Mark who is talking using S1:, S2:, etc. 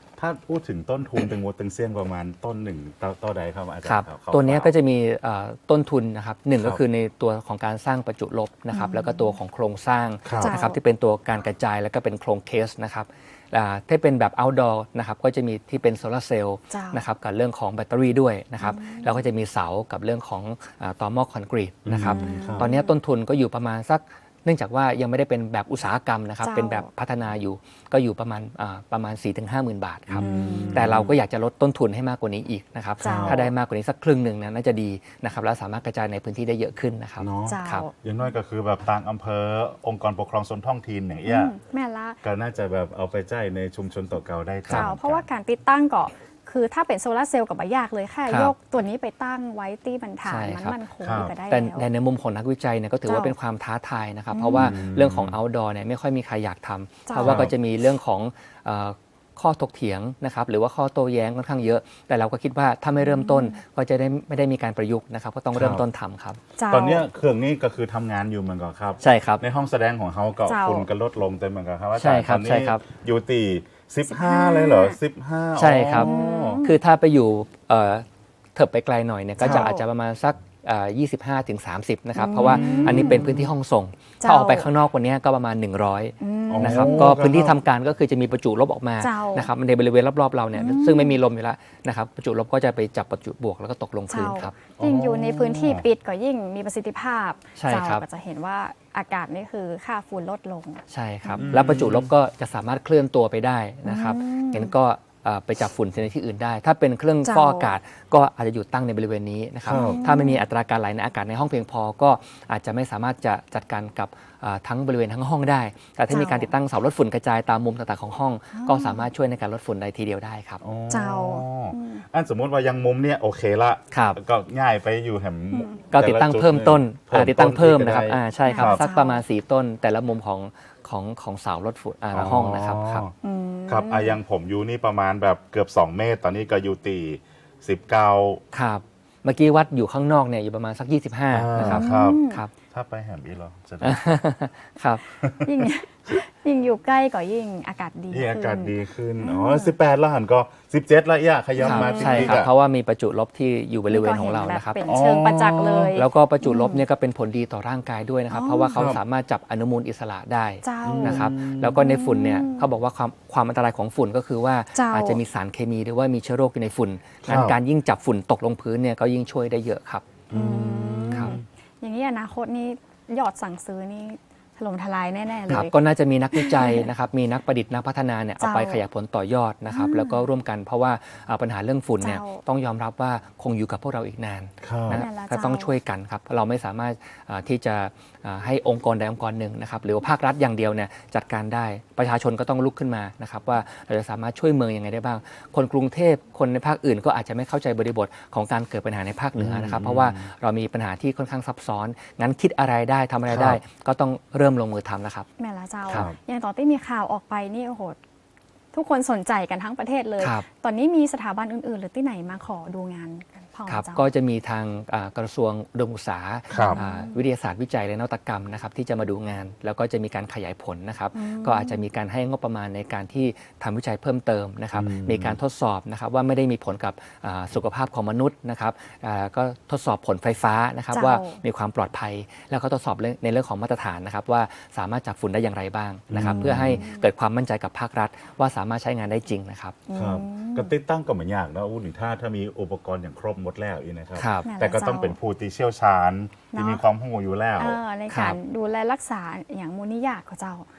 S1: ถ้าพูดถึงต้นทุนตึงวัวตึงเสี่ยงประมาณต้นหนึ่งต่อต่อใดครับอาจารย์
S2: ครับ
S1: ครับ
S2: ตัวเนี้ยก็จะมีเอ่อต้นทุนนะครับหนึ่ง
S1: ครับ
S2: ก็คือในตัวของการสร้างประจุลบนะครับ แล้วก็ตัวของโครงสร้าง
S1: ครับ
S2: นะครับ
S3: เจ้า
S2: ที่เป็นตัวการกระจายแล้วก็เป็นโครงเคสนะครับอ่า ถ้าเป็นแบบ outdoor นะครับก็จะมีที่เป็นโซลาร์เซลล์
S3: เจ้าน
S2: นะครับกับเรื่องของแบตเตอรี่ด้วยนะครับแล้วก็จะมีเสากับเรื่องของตอมอคอนกรีตนะครับ
S1: อืมครับ
S2: ตอนเนี้ยต้นทุนก็อยู่ประมาณสัก เนื่องจากว่ายังไม่ได้เป็นแบบอุตสาหกรรมนะครับ
S3: เจ้า
S2: เป็นแบบพัฒนาอยู่ ก็อยู่ประมาณอ่าประมาณ 4 5 0 0 0 0 บาทครับ
S3: อืม
S2: แต่เราก็อยากจะลดต้นทุนให้มากกว่านี้อีกนะครับ
S3: เจ้า
S2: ถ้าได้มากกว่านี้สักครึ่งหนึ่งนะน่าจะดีนะครับ แล้วสามารถกระจายในพื้นที่ได้เยอะขึ้นนะครับ
S1: เนาะ
S3: เจ้า
S2: ครับ
S1: อย่างน้อยก็คือแบบต่างอำเภอองค์กรปกครองส่วนท้องถิ่นอย่างเงี้ย
S3: อืมแม่ละ
S1: ก็น่าจะแบบเอาไปใจายในชุมชนต่อเก่าได้
S3: เจ้า
S1: ตม
S3: เพราะว่าการติดตั้งก็ คือถ้าเป็นโซลาร์เซลล์กับไม่ยากเลยแค่
S2: ครับ
S3: ยกตัวนี้ไปตั้งไว้ที่บรรทาน
S2: ใช่
S3: มัน
S2: ครับ
S3: มันคง
S1: ครับ
S3: ก็ได้
S2: แต่
S3: แล้ว
S2: ในในมุมของนักวิจัยเนี่ยก็ถือว่า
S3: เจ้า
S2: เป็นความท้าทายนะครับ เพราะว่าเรื่องของ outdoor เนี่ยไม่ค่อยมีใครอยากทำ
S3: เจ้า
S2: เพราะว่าก็จะมีเรื่องของเอ่อข้อถกเถียงนะครับหรือว่าข้อโต้แย้งค่อนข้างเยอะ แต่เราก็คิดว่าถ้าไม่เริ่มต้นก็จะได้ไม่ได้มีการประยุกต์นะครับก็ต้องเริ่มต้นทำครับ
S3: เจ้า
S1: ตอนเนี้ยเครื่องนี้ก็คือทำงานอยู่เหมือนกันครับ
S2: ใช่ครับ
S1: ในห้องแสดงของเขาก็
S3: เจ้า
S1: คุณก็ลดลงเต็มเหมือนกันครับอา
S2: ใช่
S1: จารย์
S2: ครับ
S1: ตอนนี้
S2: ใช่ครับ
S1: อยู่ตี 15 เลยเหรอ 15
S2: ใช่ครับ
S1: อ๋อ
S2: คือถ้าไปอยู่เอ่อเถิบไปไกลหน่อยเนี่ยก็จะ
S3: เจ้า
S2: อาจจะประมาณสักเอ่อ25ถึง30นะครับ เพราะว่าอันนี้เป็นพื้นที่ห้องส่ง
S3: เจ้า
S2: ถ้าออกไปข้างนอกวันนี้ก็ประมาณ 100
S3: อืม
S1: อ๋อ
S2: นะครับ ก็พื้นที่ทำการก็คือจะมีประจุลบออกมา
S3: เจ้า
S2: นะครับในบริเวณรอบๆเราเนี่ยซึ่งไม่มีลมอยู่แล้วนะครับประจุลบก็จะไปจับประจุบวกแล้วก็ตกลงพื้นครับ
S3: ยิ่งอยู่ในพื้นที่ปิดก็ยิ่งมีประสิทธิภาพ
S2: ใช่ครับ
S3: เจ้าก็จะเห็นว่า อากาศนี่คือค่าฝุ่นลดลง
S2: ใช่ครับ แล้วประจุลบก็จะสามารถเคลื่อนตัวไปได้นะครับ
S3: อืม
S2: งั้นก็เอ่อไปจับฝุ่นในที่อื่นได้ ถ้าเป็นเครื่อง
S3: เจ้า
S2: ฟอกอากาศก็อาจจะอยู่ตั้งในบริเวณนี้นะครับ
S1: ครับ
S2: ถ้าไม่มีอัตราการไหลในอากาศในห้องเพียงพอ ก็อาจจะไม่สามารถจะจัดการกับเอ่อทั้งบริเวณทั้งห้องได้ แต่ถ้ามีการติดตั้งเสาลดฝุ่นกระจายตามมุมต่างๆของห้อง ก็สามารถช่วยในการลดฝุ่นได้ทีเดียวได้ครับ
S1: อ๋อ
S3: เจ้า
S1: อันสมมุติว่ายังมุมเนี่ยโอเคละ
S2: ครับ
S1: ก็ง่ายไปอยู่แหม
S2: ก็ติดตั้งเพิ่มต้นอ่าติดตั้งเพิ่มนะครับ
S1: ก็ได้
S2: อ่าใช่ครับ
S1: ครับ
S2: สักประมาณ4ต้นแต่ละมุมของของของเสาลดฝุ่นอ่าละห้องนะครับครับ
S3: อืม
S1: ครับอะอยังผมอยู่นี่ประมาณแบบเกือบ 2 เมตร ตอนนี้ก็อยู่ตี19
S2: ครับ เมื่อกี้วัดอยู่ข้างนอกเนี่ยอยู่ประมาณสัก 25 นะครับ
S1: ครับ
S2: ครับ
S1: ถ้าไปแหมอีกเหรอจะได้
S2: ครับ
S3: ยิ่งยิ่งอยู่ใกล้ก็ยิ่งอากาศดี
S1: ยิ่งอากาศ
S3: ขึ้น
S1: ดีขึ้น อ๋อ18แล้วหันก็17แล้วอะขยับ
S2: ครับ
S1: มา
S2: ใช่
S1: ติ๊ก
S2: ครับ
S1: ๆอะ
S2: เพราะว่ามีประจุลบที่อยู่บริเวณของเรานะครับ
S3: เป็นเชิงประจักษ์เลย
S2: แล้วก็ประจุลบเนี่ยก็เป็นผลดีต่อร่างกายด้วยนะครับ
S3: อ๋อ
S2: เพราะว่าเขา
S1: ครับ
S2: สามารถจับอนุมูลอิสระได้
S3: เจ้า
S2: นะครับ แล้วก็ในฝุ่นเนี่ยเขาบอกว่าความความอันตรายของฝุ่นก็คือว่า
S3: เจ้า
S2: อาจจะมีสารเคมีหรือว่ามีเชื้อโรคอยู่ในฝุ่น
S1: ครับ
S2: งั้นการยิ่งจับฝุ่นตกลงพื้นเนี่ยก็ยิ่งช่วยได้เยอะครับ
S3: อืม
S2: ครับ
S3: อย่างนี้อนาคตนี่ยอดสั่งซื้อนี่ถล่มทลายแน่ ๆ เล
S2: ครับ
S3: ย
S2: ก็น่าจะมีนักวิจัย นะครับมีนักประดิษฐ์นักพัฒนาเนี่ยเอา
S3: เจ้า
S2: ไปขยายผลต่อยอดนะครับแล้วก็ร่วมกันเพราะว่าอ่าปัญหาเรื่องฝุ่นเนี่ย
S3: เจ้า
S2: ต้องยอมรับว่าคงอยู่กับพวกเราอีกนาน
S1: ครับ
S2: นะ
S3: นั่นแหละ
S2: ก็
S3: เจ้า
S2: ต้องช่วยกันครับเราไม่สามารถอ่าที่จะอ่า ให้องค์กรใดองค์กรหนึ่งนะครับหรือว่าภาครัฐอย่างเดียวเนี่ยจัดการได้ประชาชนก็ต้องลุกขึ้นมานะครับว่าเราจะสามารถช่วยเมืองยังไงได้บ้าง คนกรุงเทพคนในภาคอื่น ก็อาจจะไม่เข้าใจบริบทของการเกิดปัญหาในภาคเหนือนะครับเพราะว่าเรามีปัญหาที่ค่อนข้างซับซ้อน งั้นคิดอะไรได้ทำอะไรได้ ก็ต้องเริ่มลงมือทำแล้วครับ
S3: แม่ละเจ้า
S1: ครับ
S3: อย่างตอนที่มีข่าวออกไปนี่โอ้โหทุกคนสนใจกันทั้งประเทศเลย
S2: ครับ
S3: ตอนนี้มีสถาบันอื่น ๆ หรือที่ไหนมาขอดูงานกัน พ่อ
S2: ครับ
S3: เจ้า
S2: ก็จะมีทางอ่ากระทรวงอุดมศึกษา
S1: ครับ
S2: อ่าวิทยาศาสตร์วิจัยและนวัตกรรมนะครับที่จะมาดูงาน แล้วก็จะมีการขยายผลนะครับ
S3: อืม
S2: ก็อาจจะมีการให้งบประมาณในการที่ทำวิจัยเพิ่มเติมนะครับ
S1: อืม
S2: มีการทดสอบนะครับว่าไม่ได้มีผลกับอ่าสุขภาพของมนุษย์นะครับอ่าก็ทดสอบผลไฟฟ้านะครับ
S3: เจ้า
S2: ว่ามีความปลอดภัย แล้วก็ทดสอบเรื่องในเรื่องของมาตรฐานนะครับว่าสามารถจับฝุ่นได้อย่างไรบ้างนะครับเพื่อให้เกิดความมั่นใจกับภาครัฐ ว่าสามารถใช้งานได้จริงนะครับ
S1: ครับก็ติดตั้งก็เหมือนยากนะอู้หนึ่งถ้าถ้ามีอุปกรณ์อย่างครบหมดแล้วอีกนะครับ
S2: ครับ
S3: นั่นแหละ
S1: แต่ก็ต้องเป็นผู้ที่เชี่ยวชาญที่
S3: เนาะ
S1: มีความรู้อยู่แล้ว
S3: เออใน
S2: ครั
S3: การ
S2: บ
S3: ดูแลรักษาอย่างมูลนิยาของเจ้า